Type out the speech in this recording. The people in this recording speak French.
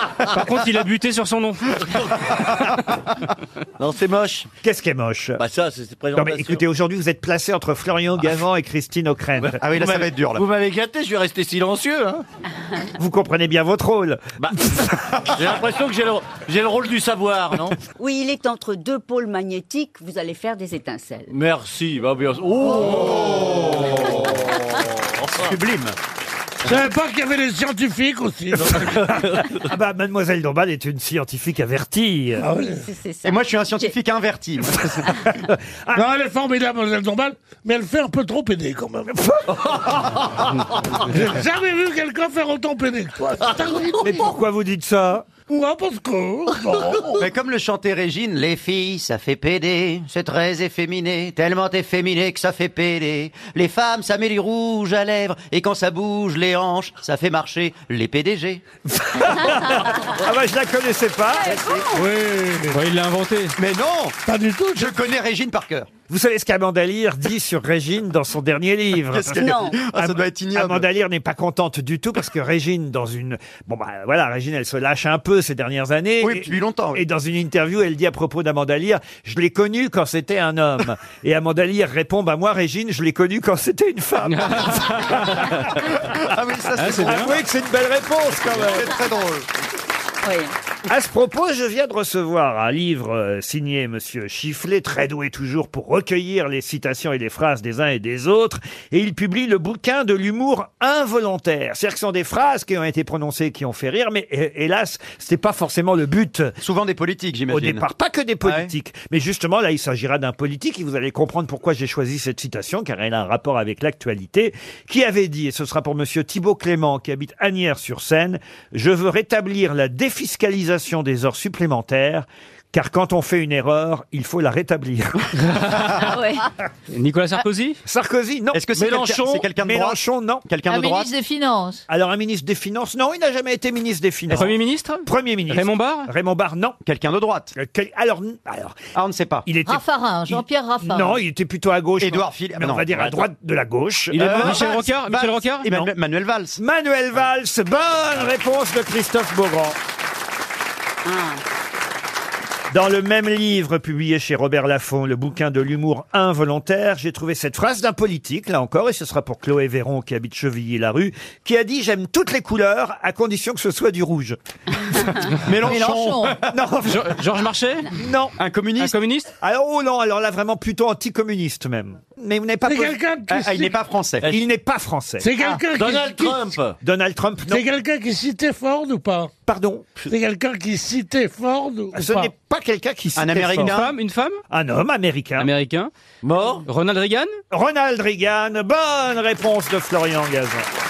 Par contre, il a buté sur son nom. Non, c'est moche. qu'est-ce qui est moche Bah ça, c'est cette Non présentation. mais écoutez, aujourd'hui vous êtes placé entre Florian Gavant et Christine O'Krent. Ah oui, là, ça va être dur, Vous m'avez gâté, je vais rester silencieux. Hein Vous comprenez bien votre rôle. bah, j'ai l'impression que j'ai le, j'ai le rôle du savoir, non Oui, il est entre deux pôles magnétiques, vous allez faire des étincelles. Merci. bah, bien- Oh Sublime. Je savais pas qu'il y avait les scientifiques aussi. Ah bah mademoiselle Dombal est une scientifique avertie. Ah C'est- c'est ça. Et moi, je suis un scientifique inverti. moi. Non, elle est formidable, Mademoiselle Dombal, mais elle fait un peu trop pédé quand même. J'ai jamais vu quelqu'un faire autant pédé que toi. Mais pourquoi vous dites ça Ouais, parce que. bon. Oh. Mais comme le chantait Régine, les filles, ça fait pédé, c'est très efféminé, tellement efféminé que ça fait pédé. Les femmes, ça met les rouges à lèvres, et quand ça bouge les hanches, ça fait marcher les PDG. Ah bah je la connaissais pas. Ouais, il l'a inventé. Mais non Pas du tout. Je connais Régine par cœur. Vous savez ce qu'Amandalir dit sur Régine dans son dernier livre Non, Ah, Am- Amanda Lear n'est pas contente du tout parce que Régine, dans une. Bon, bah voilà, Régine, elle se lâche un peu ces dernières années. Oui, Et- depuis longtemps, oui. Et dans une interview, elle dit à propos d'Amanda Lear Je l'ai connue quand c'était un homme. et Amanda Lear répond Bah, moi, Régine, je l'ai connue quand c'était une femme. Ah oui, ça Ah, c'est bien. Avouez que c'est une belle réponse quand même. très drôle. oui. À ce propos, je viens de recevoir un livre euh, signé Monsieur Chifflet, très doué toujours pour recueillir les citations et les phrases des uns et des autres, et il publie le bouquin de l'humour involontaire. C'est-à-dire que ce sont des phrases qui ont été prononcées, qui ont fait rire, mais hé- hélas, c'était pas forcément le but Souvent des politiques, j'imagine. au départ, pas que des politiques. Mais justement, là, il s'agira d'un politique, et vous allez comprendre pourquoi j'ai choisi cette citation, car elle a un rapport avec l'actualité, qui avait dit, et ce sera pour monsieur Thibaut Clément, qui habite Agnières-sur-Seine, « Je veux rétablir la défiscalisation des heures supplémentaires, car quand on fait une erreur, il faut la rétablir. Ah ouais. Nicolas Sarkozy » Sarkozy, non. Est-ce que c'est quelqu'un- c'est quelqu'un de droite Mélenchon, non. Quelqu'un Un de droite ministre des Finances. Alors, un ministre des Finances, non, il n'a jamais été ministre des Finances. Premier ministre Premier ministre. Raymond Barre Raymond Barre, non. Quelqu'un de droite Euh, quel- Alors, alors, Ah, on ne sait pas. il était... Raffarin, Jean-Pierre Raffarin. Non, il était plutôt à gauche. Édouard Philippe. Mais on Non, va dire à attends. droite de la gauche. Il est Euh, Michel Valls, Rocard Valls, Michel Rocard ben, et Non. Manu- Manuel Valls. Manuel Valls, bonne réponse de Christophe Beaugrand. Ah. Dans le même livre publié chez Robert Laffont, le bouquin de l'humour involontaire, j'ai trouvé cette phrase d'un politique, là encore, et ce sera pour Chloé Véron qui habite Chevilly-la-Rue, qui a dit J'aime toutes les couleurs à condition que ce soit du rouge. Mélenchon. Non, Jo- Georges Marchais non. Un Un communiste communiste Alors, oh non, alors là vraiment plutôt anticommuniste même. Mais vous n'avez pas. C'est posé- quelqu'un qui. Ah, ah, Il n'est cite- pas français. Il n'est pas français. C'est quelqu'un qui. Donald qui- Trump. Donald Trump, non. C'est quelqu'un qui citait Ford ou pas Pardon. C'est quelqu'un qui citait Ford ou Ah, Ce pas n'est pas quelqu'un qui citait Un Une Américain. femme Une femme fort. Un homme américain. Américain Mort. Ronald Reagan Ronald Reagan, bonne réponse de Florian Gazan.